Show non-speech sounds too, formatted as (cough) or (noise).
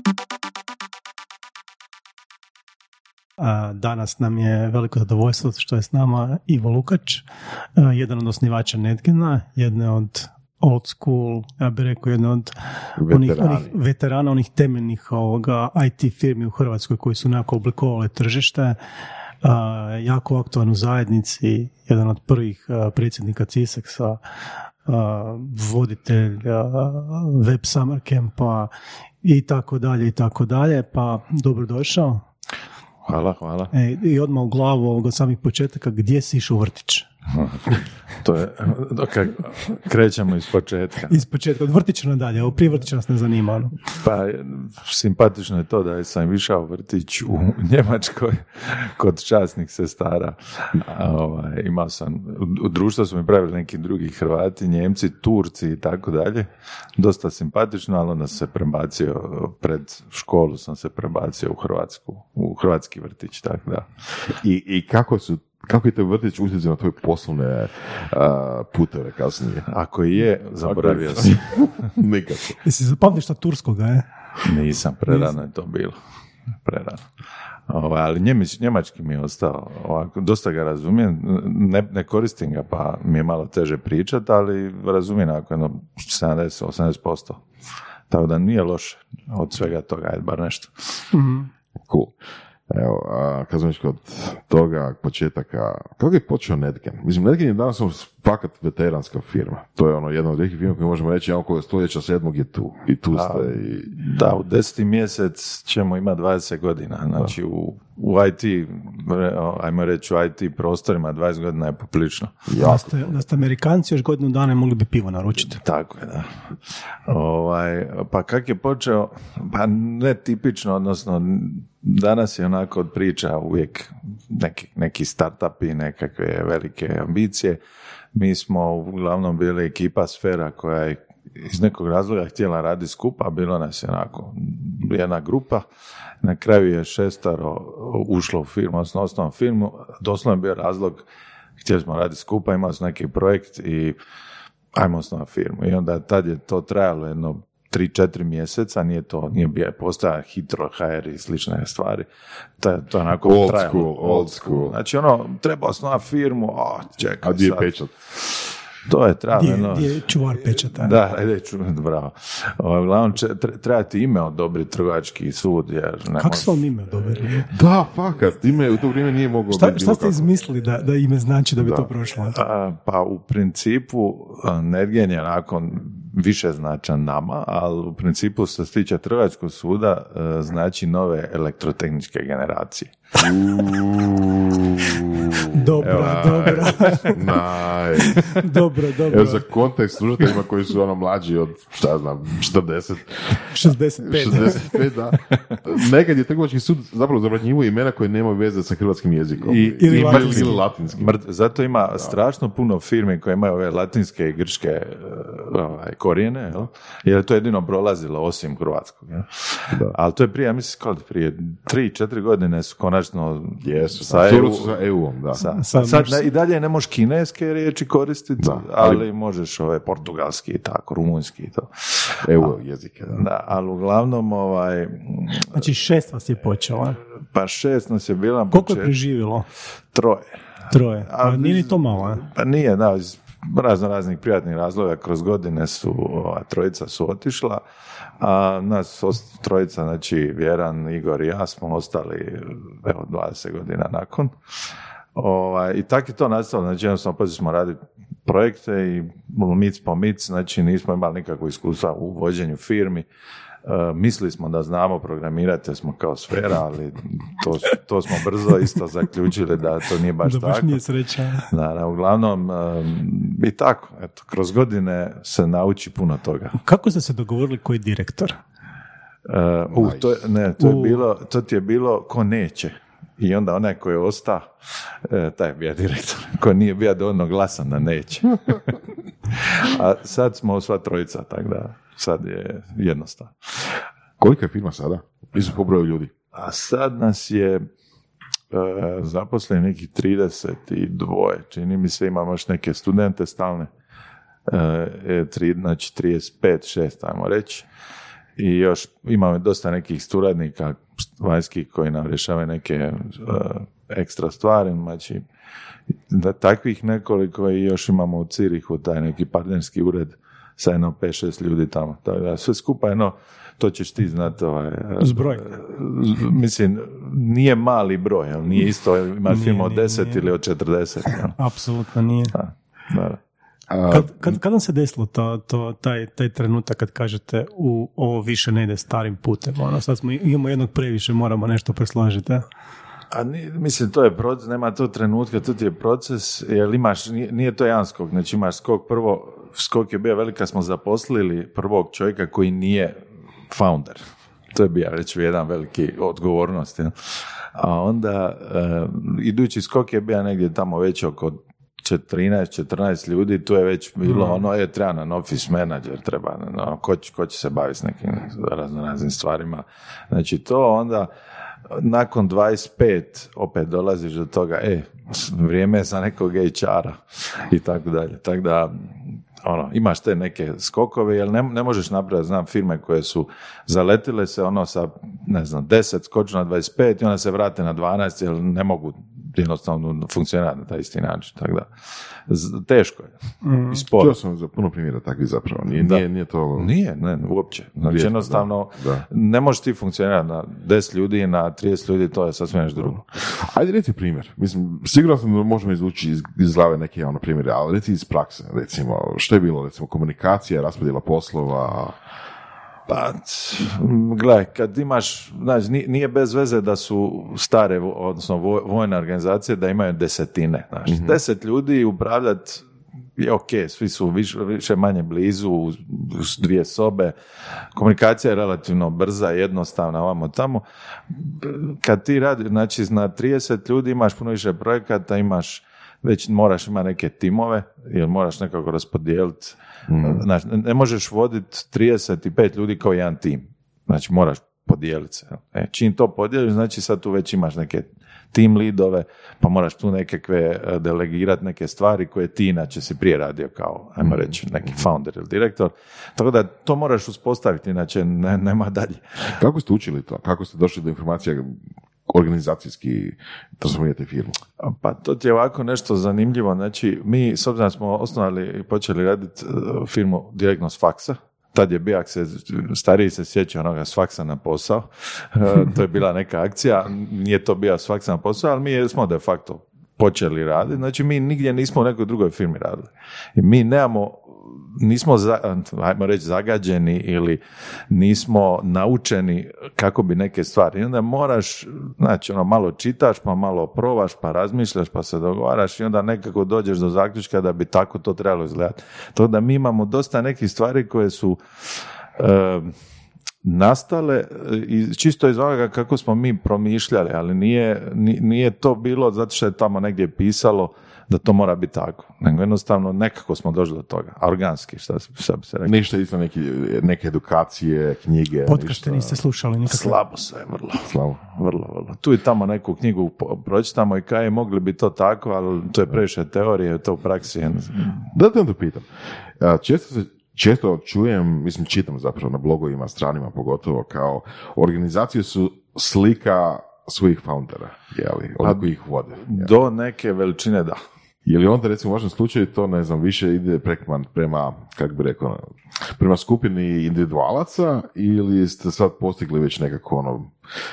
Danas nam je veliko zadovoljstvo što je s nama Ivo Lukač, jedan od osnivača Netgena, jedne od old school, ja bih rekao jedno od onih, onih veterana, onih temeljnih ovoga IT firmi u Hrvatskoj koji su nekako oblikovale tržište, jako aktualno u zajednici, jedan od prvih predsjednika CISEX-a, voditelj web summer campa i tako dalje i tako dalje, pa dobrodošao. Hvala, hvala. E, I odmah u glavu ovoga samih početaka, gdje si išao u vrtić? (laughs) to je, dok krećemo iz početka. Iz početka, od vrtića nadalje, ovo prije vrtića nas ne zanima. Ono. Pa, simpatično je to da sam išao vrtić u Njemačkoj kod časnih sestara. A, ovaj, imao sam, u društvu su mi pravili neki drugi Hrvati, Njemci, Turci i tako dalje. Dosta simpatično, ali onda se prebacio, pred školu sam se prebacio u Hrvatsku, u hrvatski vrtić, tako da. I, i kako su kako je te vrtić utjecao na tvoje poslovne uh, puteve kasnije? Ako je, zaboravio sam. (laughs) Nikad. Jesi zapamtiš šta turskoga, je? Nisam, prerano je to bilo. Prerano. Ovo, ovaj, ali njemački mi je ostao, ovako, dosta ga razumijem, ne, ne koristim ga pa mi je malo teže pričati, ali razumijem ako jedno 70-80%. Tako da nije loše od svega toga, je bar nešto. Mm-hmm. Cool. Evo, a, kad smo kod toga početaka, kako je počeo Netgen? Mislim, Netgen je danas fakat veteranska firma. To je ono jedna od nekih firma koje možemo reći, ja koje stoljeća sedmog je tu. I tu ste. I... Da, u deseti mjesec ćemo imati 20 godina. Znači, u, u IT, ajmo reći u IT prostorima 20 godina je poprilično. Da ste, da ste Amerikanci još godinu dana mogli bi pivo naručiti. Tako je, da. Ovaj, pa kak je počeo? Pa ne tipično, odnosno danas je onako od priča uvijek neki, neki startupi, nekakve velike ambicije. Mi smo uglavnom bili ekipa sfera koja je iz nekog razloga htjela raditi skupa, bilo nas je onako jedna grupa, na kraju je šestaro ušlo u firmu, odnosno osnovnu firmu, doslovno je bio razlog, htjeli smo raditi skupa, imali smo neki projekt i ajmo osnovati firmu. I onda tad je to trajalo jedno tri, četiri mjeseca, nije to, nije bio, postoja hitro HR i slične stvari. To, to je onako old School, old school. Znači ono, treba osnovati firmu, a čekaj A gdje je pečat? To je trebalo. No. Gdje je čuvar pečata? Da, ajde, čuvar, bravo. Ovaj, uglavnom, treba ti ime odobriti trgovački sud, jer... Ne Kako su vam ime odobrili? Da, fakat, ime u to vrijeme nije moglo šta, biti. Šta ste izmislili da, da ime znači da bi to prošlo? pa u principu, Nergen je nakon više značan nama, ali u principu što se tiče trgovačkog suda e, znači nove elektrotehničke generacije. Dobro, dobro. (laughs) dobro, dobro. Evo za kontekst služateljima koji su ono mlađi od, šta znam, 40. 65. 65, da. Nekad je trgovački sud zapravo zabranjivo imena koje nemaju veze sa hrvatskim jezikom. I, ili, latinski. ili latinski. Zato ima strašno puno firme koje imaju ove latinske i grčke e, ovaj, korijene, jel? jer to jedino prolazilo osim hrvatskog. Jel? Da. Ali to je prije, ja mislim, kao prije 3-4 godine su konačno Jesu, sa, EU, sa EU-om, da. Sa, sad, I dalje ne možeš kineske riječi koristiti, da, ali, ali, možeš ove portugalski i tako, rumunjski i to. EU jezike, da. da. ali uglavnom ovaj... Znači šest vas je počela? Pa šest nas je bila... Koliko je preživjelo? Troje. Troje, a nije ni to malo, Pa nije, da, iz razno raznih prijatnih razloga kroz godine su, ova, trojica su otišla, a nas trojica, znači Vjeran, Igor i ja smo ostali evo 20 godina nakon. Ovaj, I tako je to nastalo, znači jednostavno počeli smo raditi projekte i mic po mic, znači nismo imali nikakvo iskustva u vođenju firmi. E, mislili smo da znamo programirati, smo kao sfera, ali to, to smo brzo isto zaključili da to nije baš da tako. nije sreća. Da, da, uglavnom, e, i tako, eto, kroz godine se nauči puno toga. Kako ste se dogovorili koji direktor? Uh, to, ne, to, je bilo, to ti je bilo ko neće. I onda onaj koji je ostao, taj je bio direktor, (laughs) ko nije bio dovoljno glasan da neće. (laughs) A sad smo sva trojica, tako da sad je jednostavno. Kolika je firma sada? Isu po broju ljudi? A sad nas je e, zaposleni nekih 32, čini mi se imamo još neke studente stalne, e, tri, znači 35, 6, ajmo reći. I još imamo dosta nekih suradnika vanjskih koji nam rješavaju neke e, ekstra stvari, znači da takvih nekoliko i još imamo u Cirihu taj neki partnerski ured sa jedno 5-6 ljudi tamo. Tako da sve skupa jedno, to ćeš ti znati. Ovaj, Zbroj. Mislim, nije mali broj, nije isto ima film od 10 ili od 40. Apsolutno nije. Da, da. Kad, kad, kad vam se desilo to, to, taj, taj trenutak kad kažete u ovo više ne ide starim putem? Ono, sad smo, imamo jednog previše, moramo nešto presložiti. A nije, mislim, to je proces, nema to trenutka, to ti je proces, jer imaš, nije, nije to jedan skok, znači imaš skok prvo, skok je bio velika, smo zaposlili prvog čovjeka koji nije founder. To je bio reći jedan veliki odgovornost. Ja. A onda, uh, idući skok je bio negdje tamo već oko 13-14 ljudi, tu je već bilo mm. ono, je treba nam office manager, treba, no, ko, će, ko će se baviti s nekim razno raznim stvarima. Znači to onda, nakon 25 opet dolaziš do toga, e, vrijeme je za nekog HR-a i tako dalje. Tako da, ono, imaš te neke skokove, jer ne, ne možeš napraviti, znam firme koje su zaletile se ono sa, ne znam, 10 skoču na 25 i onda se vrate na 12 jer ne mogu jednostavno funkcionirati na taj isti način. Tako da, teško je. Mm. I sporo. sam za puno primjera takvih zapravo. Nije, nije, nije to... Nije, ne, uopće. Znači, jednostavno, ne možeš ti funkcionirati na 10 ljudi, na 30 ljudi, to je sasvim nešto drugo. Ajde, reci primjer. Mislim, sigurno sam da možemo izvući iz, iz glave neke ono primjere, ali reci iz prakse, recimo, što je bilo, recimo, komunikacija, raspodjela poslova, pa, gledaj, kad imaš, znači, nije bez veze da su stare, odnosno vojne organizacije da imaju desetine. Znači, mm deset ljudi upravljati je ok, svi su više, više manje blizu, uz dvije sobe, komunikacija je relativno brza, jednostavna, ovamo tamo. Kad ti radi, znači na 30 ljudi imaš puno više projekata, imaš već moraš imati neke timove, jer moraš nekako raspodijeliti. Mm. Znači, ne možeš voditi 35 ljudi kao jedan tim. Znači, moraš podijeliti se. E, čim to podijeliš, znači sad tu već imaš neke tim lidove, pa moraš tu nekakve e, delegirati neke stvari koje ti inače si prije radio kao, ajmo mm. reći, neki founder ili direktor. Tako da to moraš uspostaviti, inače ne, nema dalje. Kako ste učili to? Kako ste došli do informacija organizacijski transformirate firmu? Pa to ti je ovako nešto zanimljivo. Znači, mi, s obzirom smo osnovali i počeli raditi e, firmu direktno s faksa, tad je bio, se, stariji se sjeća onoga s faksa na posao, e, (laughs) to je bila neka akcija, nije to bio s faksa na posao, ali mi smo de facto počeli raditi, znači mi nigdje nismo u nekoj drugoj firmi radili. I mi nemamo nismo, za, ajmo reći, zagađeni ili nismo naučeni kako bi neke stvari. I onda moraš, znači, ono, malo čitaš, pa malo provaš, pa razmišljaš, pa se dogovaraš i onda nekako dođeš do zaključka da bi tako to trebalo izgledati. To da mi imamo dosta nekih stvari koje su e, nastale čisto iz onoga kako smo mi promišljali, ali nije, nije to bilo zato što je tamo negdje pisalo da to mora biti tako. Nego jednostavno nekako smo došli do toga. Organski, šta, šta bi se rekao. Ništa isto neki, neke edukacije, knjige. Podcaste niste slušali nikako. Slabo sve, vrlo. Slabo. Vrlo, vrlo. Tu i tamo neku knjigu pročitamo i kaj mogli bi to tako, ali to je previše teorije, to u praksi. Da te onda pitam. Često se često čujem, mislim čitam zapravo na blogovima, stranima pogotovo, kao organizacije su slika svojih foundera, jeli, od ih vode. Do neke veličine da. Je li onda recimo u vašem slučaju to, ne znam, više ide prema, prema kako bi rekao, prema skupini individualaca ili ste sad postigli već nekako ono